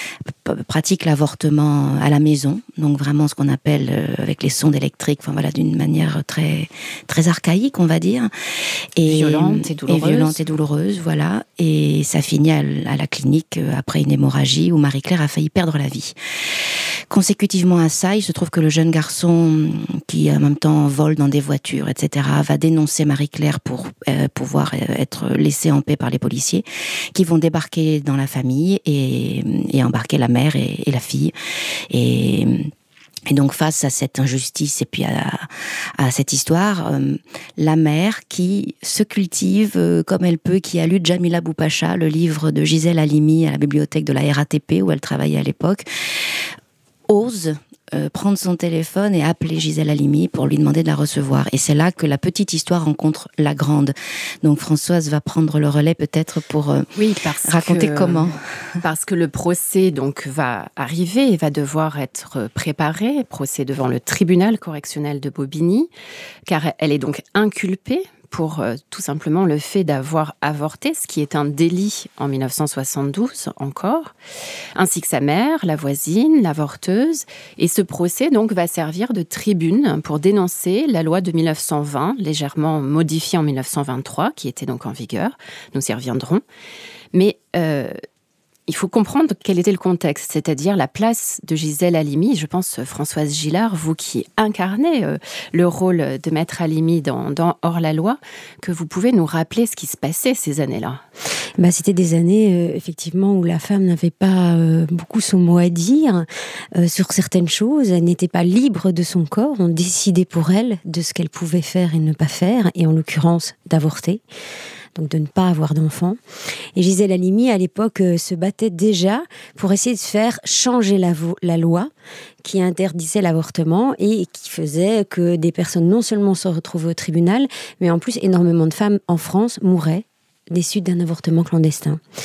pratique l'avortement à la maison, donc vraiment ce qu'on appelle euh, avec les sondes électriques, enfin voilà, d'une manière très très, archaïque, on va dire. Et, violente et douloureuse. Et violente et douloureuse, voilà. Et ça finit à, la clinique euh, après une hémorragie où Marie-Claire a failli perdre la vie. Consécutivement à ça, il se trouve que le jeune garçon qui en même temps vole dans des voitures, etc., va dénoncer Marie-Claire pour euh, pouvoir euh, être laissé en paix par les policiers, qui vont débarquer dans la famille et, embarquer la mère et, et la fille. Et et donc face à cette injustice et puis à, cette histoire, euh, la mère qui se cultive euh, comme elle peut, qui a lu Jamila Boupacha, le livre de Gisèle Halimi à la bibliothèque de la RATP où elle travaillait à l'époque, ose euh, prendre son téléphone et appeler Gisèle Halimi pour lui demander de la recevoir. Et c'est là que la petite histoire rencontre la grande. Donc Françoise va prendre le relais peut-être pour euh, oui, raconter comment. Parce que le procès donc va arriver et va devoir être préparé, procès devant le tribunal correctionnel de Bobigny, car elle est donc inculpée pour euh, tout simplement le fait d'avoir avorté, ce qui est un délit en 1972 encore, ainsi que sa mère, la voisine, l'avorteuse. Et ce procès donc va servir de tribune pour dénoncer la loi de 1920, légèrement modifiée en 1923, qui était donc en vigueur. Nous y reviendrons. Mais euh, il faut comprendre quel était le contexte, c'est-à-dire la place de Gisèle Halimi. Je pense, Françoise Gillard, vous qui incarnez euh, le rôle de Maître Halimi dans, Hors la loi, que vous pouvez nous rappeler ce qui se passait ces années-là bah, C'était des années, euh, effectivement, où la femme n'avait pas euh, beaucoup son mot à dire sur certaines choses. Elle n'était pas libre de son corps. On décidait pour elle de ce qu'elle pouvait faire et ne pas faire, et en l'occurrence d'avorter donc de ne pas avoir d'enfants. Et Gisèle Halimi, à l'époque, euh, se battait déjà pour essayer de faire changer la, loi qui interdisait l'avortement et qui faisait que des personnes non seulement se retrouvaient au tribunal, mais en plus énormément de femmes en France mouraient des suites d'un avortement clandestin.